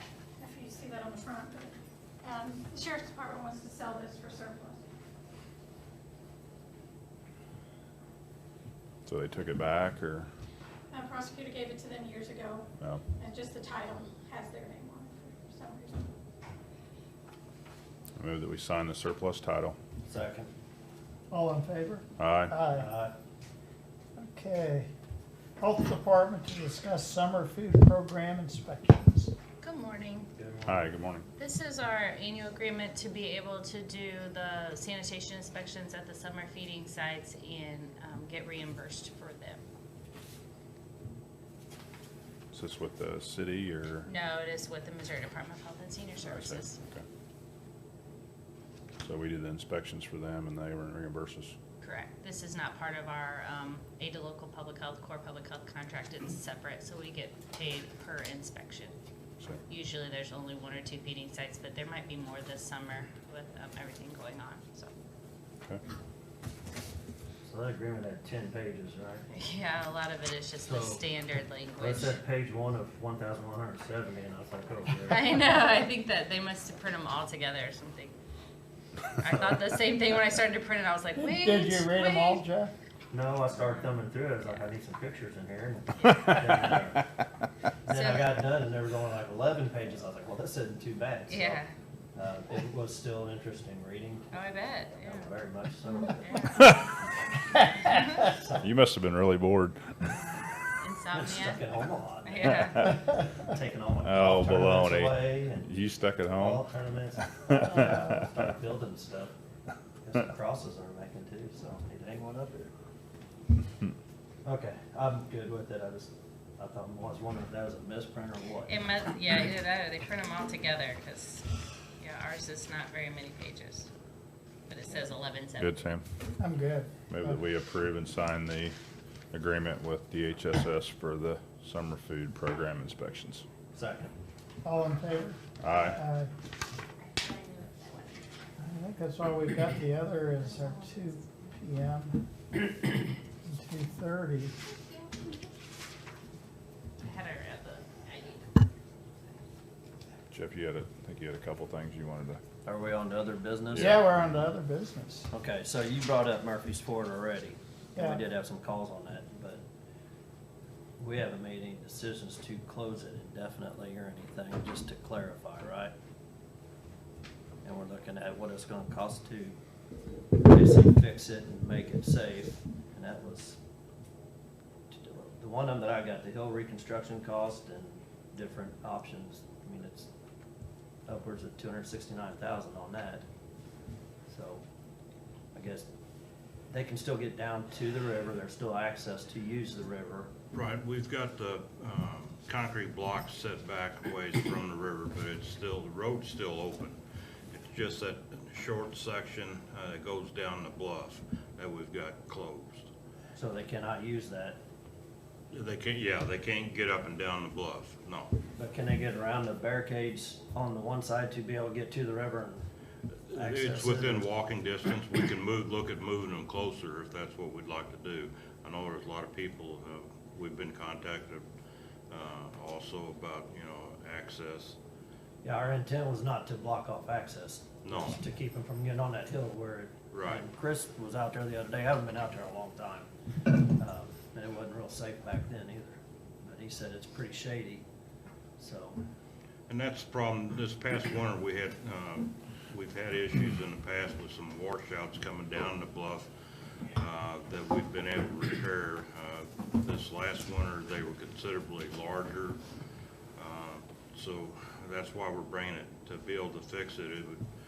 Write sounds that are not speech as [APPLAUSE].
If you see that on the front, but, um, the sheriff's department wants to sell this for surplus. So they took it back or, Uh, prosecutor gave it to them years ago, no? and just the title has their name on it for some reason. I move that we sign the surplus title. Second. All in favor? Aye. Aye. Aye. Okay. Health Department to discuss summer food program inspections. Good morning. Good one. Hi, good morning. This is our annual agreement to be able to do the sanitation inspections at the summer feeding sites and um, get reimbursed for them. Is this with the city or? No, it is with the Missouri Department of Health and Senior I see. Services. Okay. So we did the inspections for them and they were reimbursed us. Correct. This is not part of our um, aid to local public health, core public health contract. It's separate, so we get paid per inspection. So, Usually, there's only one or two feeding sites, but there might be more this summer with um, everything going on, so. [LAUGHS] okay. So that agreement had ten pages, right? Yeah, a lot of it is just the So, standard Well, it language. said page one of one thousand one hundred seventy, and I was like, oh, I yeah. know. I think that they must have printed them all together or something. I thought the same thing when I started to print it. I was like, wait, Did you read them all, wait." Jeff? No, I started thumbing through it, I was like, I need some pictures in [LAUGHS] here. and- Then I So- got done, and there was only like eleven pages, I was like, well, this isn't too bad. So, Yeah. Uh, it was still interesting reading, Oh, I bet. uh, Yeah. very much so. [LAUGHS] [LAUGHS] You must have been really bored. [LAUGHS] Stuck Insomnia. at home a lot, Yeah. taking all my Oh, golf tournaments baloney. away, and You stuck at home? golf tournaments, uh, started building stuff. There's some crosses I'm making too, so I need to hang one up here. Okay, I'm good with it, I just, I thought, I was wondering if that was a misprint or what. It must. Yeah, either that or they print them all together because yeah, ours is not very many pages, but it says eleven seven. Good, Sam. I'm good. Uh, Move that we approve and sign the agreement with DHSS for the summer food program inspections. Second, All in favor? Aye. Aye. I think that's all we've got. The other is our two PM, two thirty. I had her at the. Jeff, you had a, I think you had a couple things you wanted to, are we on to other business? Yeah, we're on to other business. Okay, so you brought up Murphy's Ford already, and Yeah. we did have some calls on that, but we haven't made any decisions to close it indefinitely or anything, just to clarify, right? And we're looking at what it's gonna cost to basically fix it and make it safe, and that was the one of them that I got, the hill reconstruction cost and different options, I mean, it's upwards of two hundred sixty-nine thousand on that. So, I guess they can still get down to the river, there's still access to use the river. Right, we've got the um, concrete blocks set back a ways from the river, but it's still, the road's still open. It's just that short section uh, that goes down the bluff that we've got closed. So they cannot use that, They can't, yeah, they can't get up and down the bluff, no. but can they get around the barricades on the one side to be able to get to the river and access It's it? within walking distance, we can move, look at moving them closer if that's what we'd like to do. I know there's a lot of people, uh, we've been contacted uh, also about, you know, access. Yeah, our intent was not to block off access. No. just To keep them from getting on that hill where. it- Right. and Chris was out there the other day, I haven't been out there in a long time, um, and it wasn't real safe back then either, but he said it's pretty shady, so. And that's the problem, this past winter, we had, um, we've had issues in the past with some washouts coming down the bluff uh, that we've been able to repair. Uh, This last winter, they were considerably larger, Uh, so that's why we're bringing it, to be able to fix it. It would,